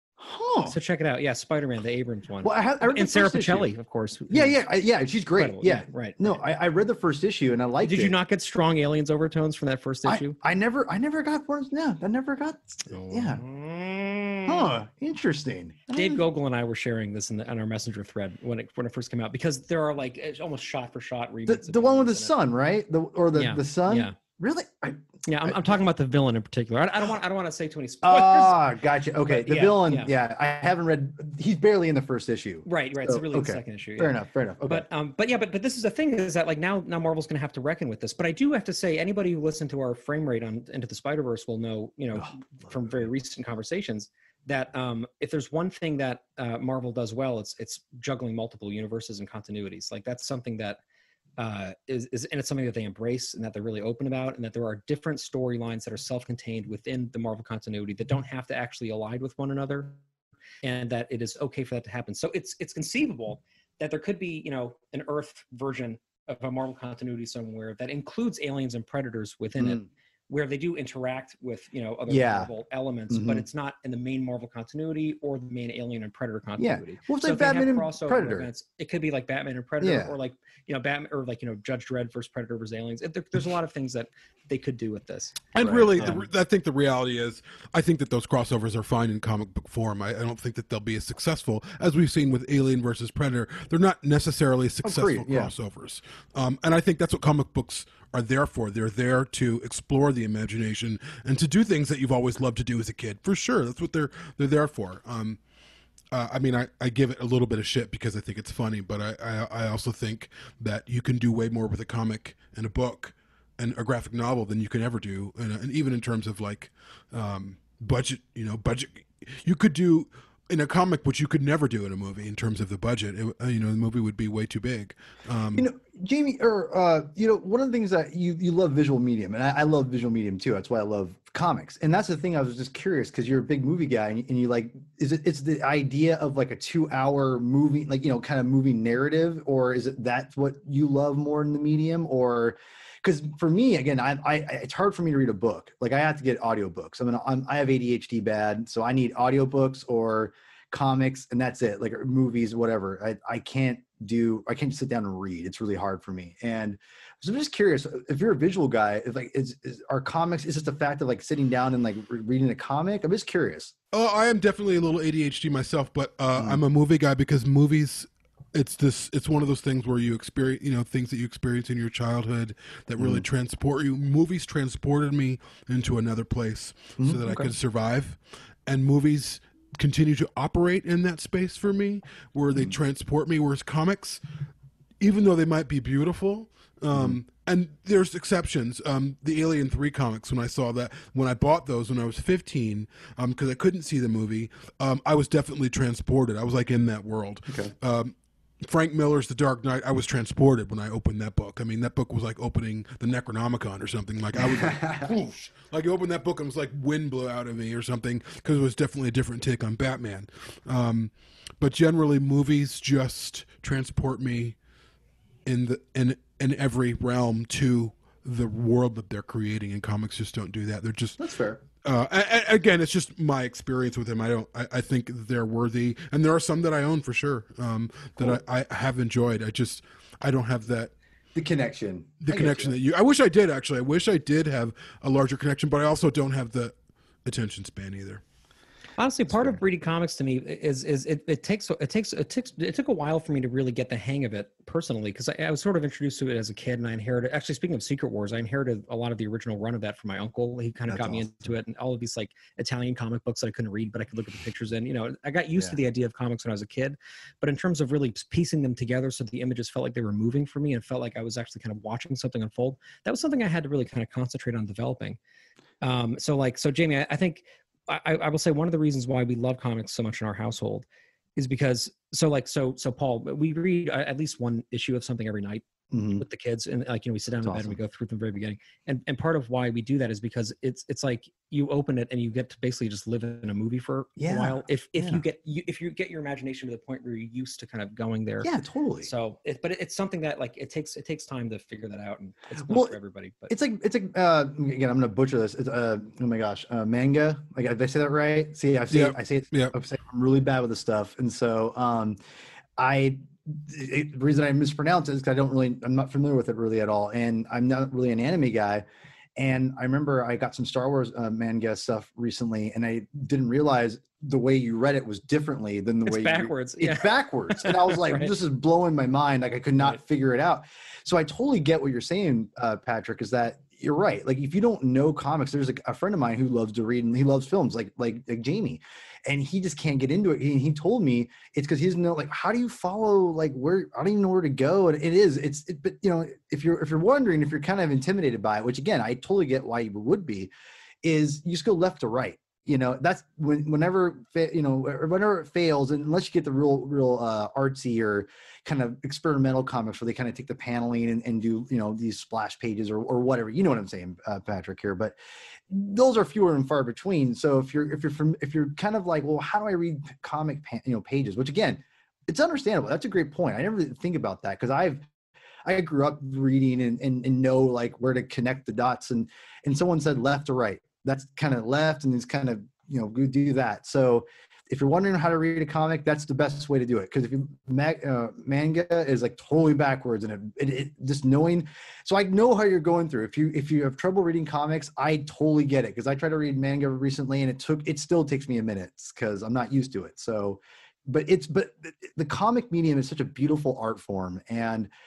Huh. so check it out. Yeah, Spider Man, the Abrams one, Well, I, ha- I read and Sarah first issue. Of course. Yeah, yeah, I, yeah. She's great. incredible. Yeah. right. No, I, I read the first issue and I liked it. Did it. you not get strong aliens overtones from that first issue? I never, I never got words. Yeah, I never got. Yeah. Huh. Interesting. Mm. Dave Gogol and I were sharing this in, the, on our messenger thread when it when it first came out because there are like almost shot for shot The, the one with the in it. sun, right? The or the Yeah, the sun. Yeah, Really? I, Yeah, I'm, I'm talking about the villain in particular. I, I don't want I don't want to say too many spoilers. Ah, gotcha. Okay, the yeah, villain. yeah. Yeah. I haven't read. He's barely in the first issue. right, right. so, it's really okay. the second issue. Fair enough. Fair enough. Okay. But um, but yeah, but but this is the thing is that like now now Marvel's going to have to reckon with this. But I do have to say, anybody who listened to our frame rate on Into the Spider Verse will know, you know, Oh, from very recent conversations that um, if there's one thing that uh, Marvel does well, it's it's juggling multiple universes and continuities. Like that's something that uh, is, is and it's something that they embrace and that they're really open about, and that there are different storylines that are self-contained within the Marvel continuity that don't have to actually align with one another, and that it is okay for that to happen. So it's it's conceivable that there could be you know an Earth version of a Marvel continuity somewhere that includes aliens and predators within it Mm, where they do interact with you know other Yeah. Marvel elements, but Mhm. it's not in the main Marvel continuity or the main Alien and Predator continuity. Yeah. continuity. Well, it's So like if they have Batman and Predator. events, it could be like Batman and Predator, Yeah. or like you know Batman, or like you know Judge Dredd versus Predator versus Aliens. It- there- there's a lot of things that they could do with this. And Right, really, um, the, I think the reality is, I think that those crossovers are fine in comic book form. I, I don't think that they'll be as successful as we've seen with Alien versus Predator. They're not necessarily successful Agreed, yeah. crossovers, um, and I think that's what comic books are there for. They're there to explore the imagination and to do things that you've always loved to do as a kid. For sure, that's what they're they're there for. Um, uh, I mean, I, I give it a little bit of shit because I think it's funny, but I, I, I also think that you can do way more with a comic and a book and a graphic novel than you can ever do. And, and even in terms of like um, budget, you know, budget, you could do in a comic which you could never do in a movie in terms of the budget. It, uh, you know, the movie would be way too big. Um, you know, Jaime, or uh, you know, one of the things that you you love visual medium, and I, I love visual medium too. That's why I love comics, and that's the thing. I was just curious because you're a big movie guy, and, and you like, is it it's the idea of like a two hour movie, like you know, kind of movie narrative, or is it that's what you love more in the medium, or because for me again I, I it's hard for me to read a book. Like i have to get audiobooks. I mean I'm, i have adhd bad so i need audiobooks or comics and that's it like movies whatever. I, I can't do i can't sit down and read. It's really hard for me. And so i'm just curious if you're a visual guy if like is, is are comics is just the fact of like sitting down and like reading a comic? I'm just curious. Oh, I am definitely a little ADHD myself, but uh, Mm. I'm a movie guy because movies. It's this. It's one of those things where you experience, you know, things that you experience in your childhood that really Mm. transport you. Movies transported me into another place so Mhm, that I could survive, and movies continue to operate in that space for me, where they Mm. transport me. Whereas comics, even though they might be beautiful um and there's exceptions um the alien 3 comics when i saw that when i bought those when i was 15 um because i couldn't see the movie um i was definitely transported i was like in that world Okay. Frank Miller's The Dark Knight. I was transported when I opened that book. I mean, that book was like opening the Necronomicon or something. Like I was like, whoosh. like you opened that book and it was like wind blew out of me or something because it was definitely a different take on Batman. Um, but generally, movies just transport me in the in in every realm to the world that they're creating and comics just don't do that they're just that's fair uh, a- a- again it's just my experience with them i don't i, I think they're worthy and there are some that i own for sure um, that I, I have enjoyed. I just i don't have that the connection. The connection you. that you i wish i did actually. I wish i did have a larger connection but i also don't have the attention span either Honestly, part of reading comics to me is is it, it takes it takes it takes it took a while for me to really get the hang of it personally because I, I was sort of introduced to it as a kid and I inherited actually speaking of Secret Wars I inherited a lot of the original run of that from my uncle. He kind of That's got me into it and all of these like Italian comic books that I couldn't read but I could look at the pictures and you know I got used to the idea of comics when I was a kid but in terms of really piecing them together so the images felt like they were moving for me and felt like I was actually kind of watching something unfold that was something I had to really kind of concentrate on developing. Um so like so Jaime I, I think I, I will say one of the reasons why we love comics so much in our household is because so like so so Paul we read uh, at least one issue of something every night Mhm. with the kids and like you know we sit down in That's bed and we go through from the very beginning and and part of why we do that is because it's it's like you open it and you get to basically just live in a movie for Yeah, a while if if yeah. you get you if you get your imagination to the point where you're used to kind of going there yeah totally so it, but it's something that like it takes it takes time to figure that out and it's not Well, for everybody but It's like it's like uh, again. I'm gonna butcher this. It's uh oh my gosh, uh, manga. Like did I say that right? See, I say Yep, I say it. yep. I'm, really bad with this stuff, and so um, I it, the reason I mispronounce it is because I don't really I'm not familiar with it really at all, and I'm not really an anime guy. And I remember I got some Star Wars uh, manga stuff recently, and I didn't realize the way you read it was differently than the it's way you read- backwards it's backwards and i was like Right. this is blowing my mind like i could not Right. figure it out so i totally get what you're saying uh, patrick is that you're right. Like if you don't know comics, there's a, a, friend of mine who loves to read and he loves films, like like like Jaime, and he just can't get into it. He, he told me it's because he doesn't know like how do you follow like where I don't even know where to go. And it is it's it, but you know if you're if you're wondering if you're kind of intimidated by it, which again I totally get why you would be, is you just go left to right you know that's when whenever you know whenever it fails unless you get the real real uh, artsy or kind of experimental comics where they kind of take the paneling and, and do you know these splash pages or, or whatever you know what i'm saying uh, patrick here but those are fewer and far between. So if you're if you're from if you're kind of like well how do i read comic you know pages? Which again it's understandable. That's a great point. I never think about that because i've i grew up reading and, and and know like where to connect the dots. And and someone said left or right that's kind of left and it's kind of you know do that. So if you're wondering how to read a comic that's the best way to do it because if you uh, manga is like totally backwards and it, it, it, just knowing so i know how you're going through. If you if you have trouble reading comics i totally get it because i tried to read manga recently and it took it still takes me a minute because i'm not used to it so but it's but the comic medium is such a beautiful art form and